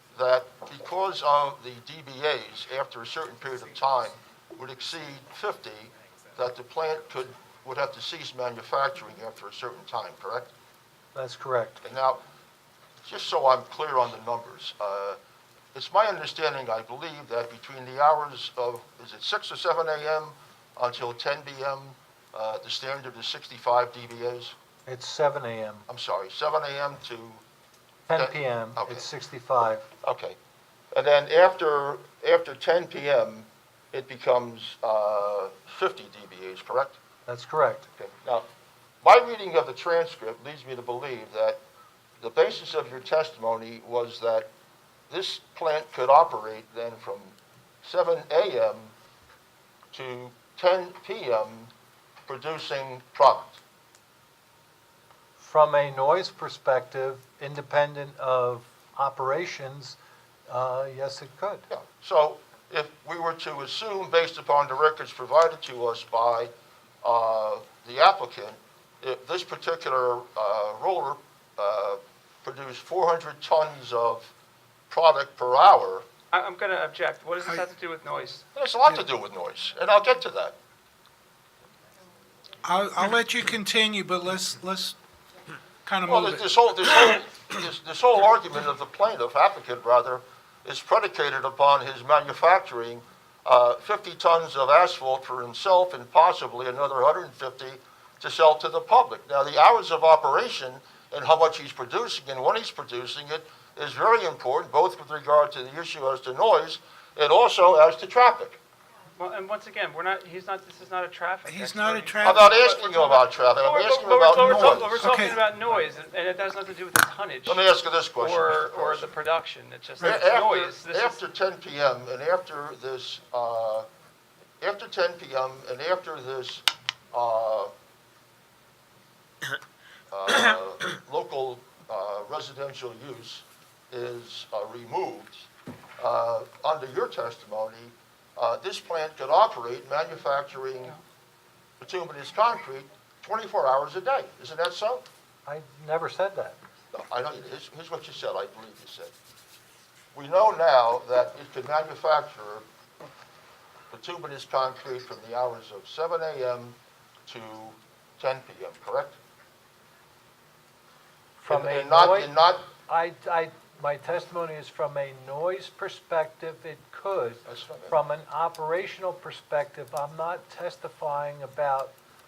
that because of the DBAs, after a certain period of time, would exceed 50, that the plant could, would have to cease manufacturing after a certain time, correct? that's correct. And now, just so I'm clear on the numbers, uh, it's my understanding, I believe, that between the hours of, is it 6 or 7 a.m. until 10 p.m., uh, the standard is 65 DBAs? It's seven AM, I'm sorry, 7 a.m. to, ten Okay. PM, Okay. it's sixty-five. okay. And then after, after 10 p.m., it becomes uh, 50 DBAs, correct? That's correct. Okay. Now, my reading of the transcript leads me to believe that the basis of your testimony was that this plant could operate then from 7 a.m. to 10 p.m. producing product. From a noise perspective, independent of operations, uh, yes, it could. Yeah. So if we were to assume, based upon the records provided to us by uh, the applicant, if this particular uh, roller uh, produced 400 tons of product per hour, I, I'm gonna object. What does this I- have to do with noise? It has a lot to do with noise, and I'll get to that. I'll, I'll let you continue, but let's, let's kind of Well, move this it. this whole, this whole, this, this whole argument of the plaintiff, applicant rather, is predicated upon his manufacturing, uh, fifty tons of asphalt for himself and possibly another hundred and fifty to sell to the public. Now, the hours of operation and how much he's producing and when he's producing it is very important, both with regard to the issue as to noise and also as to traffic. Well, and once again, we're not, he's not, this is not a traffic He's not a expert. traffic. I'm not asking you about traffic, But I'm we're- asking but we're- but we're about talk- noise. We're talking Okay. about noise, and- and it has nothing to do with the tonnage Let me ask you this question. or, Mr. or Carlson. the production, it's just it's After, noise. This is, after 10 PM and after this, uh, after 10 PM and after this uh, uh, local uh, residential use is uh, removed, uh, under your testimony, uh, this plant could operate manufacturing bituminous concrete 24 hours a day. Isn't that so? I never said that. No, I know, here's, here's what you said, I believe you said. We know now that it can manufacture bituminous concrete from the hours of seven AM to ten PM, correct? From And- a and not- noise- And not, I, I, my testimony is from a noise perspective, it could. That's fine. From an operational perspective, I'm not testifying about